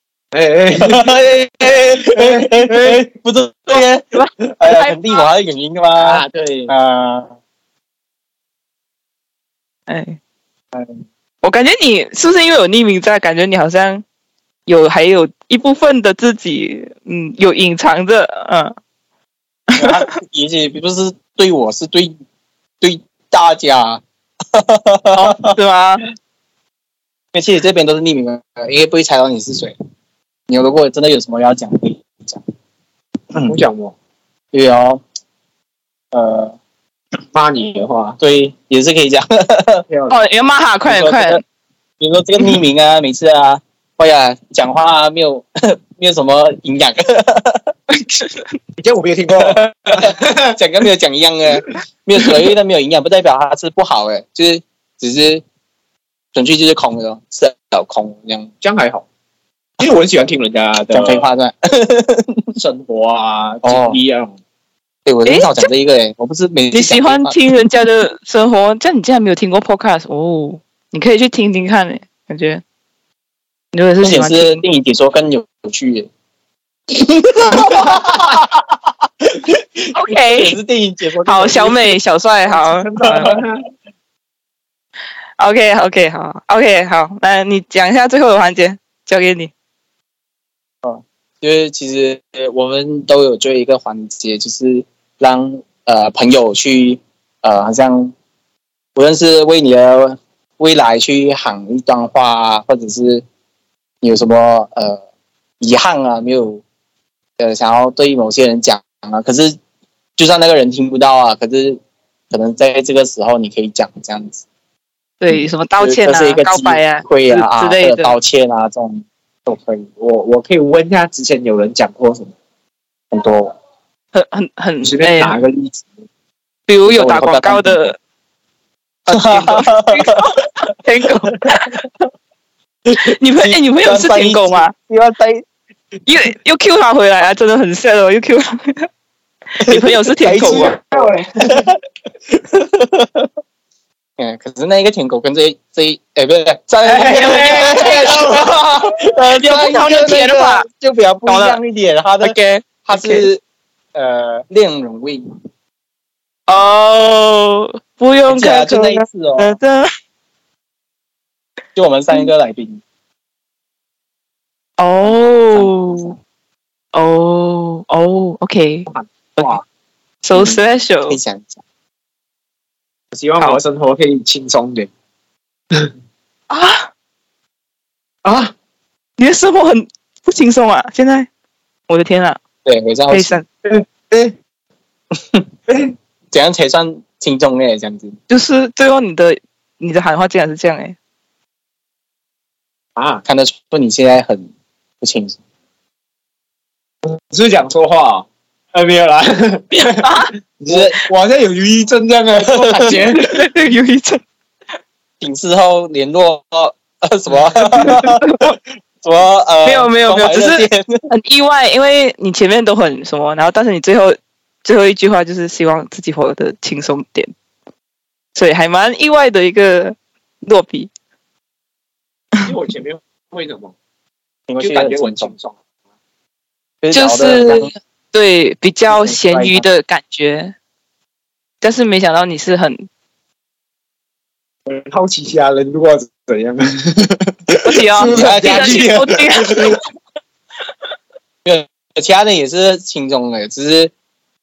哎哎，哎哎哎哎哎，不对耶！哎呀，肯定我还是原因的 嘛啊。对，啊，哎，我感觉你是不是因为有匿名在，感觉你好像有还有一部分的自己，嗯，有隐藏着，嗯，也许不是对我，是对对 大家。是 哦吗？而且这边都是匿名的，应该不会猜到你是谁。你如果真的有什么要讲，可以讲。嗯我，讲我对哦，呃，骂你的话，对，也是可以讲。 呃啊哦，你要骂他，快点快点，比如说这个匿名啊，每次啊，哎呀，讲话啊，没有 没有什么营养， 以前我没有听过，讲跟没有讲一样的，没有所谓的没有营养，不代表它是不好诶，就是只是准确就是空的咯，是小空这样 这样还好，因为我很喜欢听人家的呃讲废话是吧？生活啊、哦经历啊，对哎我很少讲这一个诶，我不是每次你喜讲废欢话听人家的生活，这样你竟然没有听过 podcast 哦，你可以去听听看，诶，感觉你如果是重喜点欢是听，电影解说更有趣耶。 OK 也是电影解说更有好，趣小美、小帅， 好嗯，OK OK 好，OK 好，那你讲一下最后的环节，交给你。就是其实呃我们都有做一个环节，就是让呃朋友去呃，好像无论是为你的未来去喊一段话啊，或者是你有什么呃遗憾啊，没有呃想要对某些人讲啊，可是就算那个人听不到啊，可是可能在这个时候你可以讲这样子。对，什么道歉这是一啊个、告白啊机会啊之之啊类这个的道歉啊，这种都可以。我我可以问一下，之前有人讲过什么？很多很很很随便打哎，个例子，比如有打广告的，啊 舔狗，你朋哎，你朋友是舔狗吗？希望在又又 Q 他回来啊，真的很 sad 哦，又 Q 他回来。你朋友是舔狗啊吗？嗯，可是那一个舔狗跟这一这一哎，不是在呃，就比较不一样一点，他的 OK，他是呃恋人味，哦，不用对啊，看就那一次哦，的就我们三个来宾，哦哦哦，OK，哇，so 可以 special，想一想，希望我的生活可以轻松点啊，啊！你的生活很不轻松啊，现在，我的天啊，对，我这样可以删，哎，怎样才算轻重呢？这样子，就是最后你的你的喊话竟然是这样哎、啊，看得出你现在很不轻松。你是不是讲错话哦？哎，没有啦，你是 我好像有忧郁症这样啊的感 觉。欸，有一种请事后联络 呃什么 什么呃，没有没有没有关怀热线很意外，因为你前面都很什么，然后但是你最后最后一句话就是希望自己活得轻松点，所以还蛮意外的一个落笔。因为我前面为什么 我就感觉我很轻松？就是对比较咸鱼的感觉，但是没想到你是很我很好奇其他人如果怎样，不行哦，是啊家具我听其他的也是轻松的，只是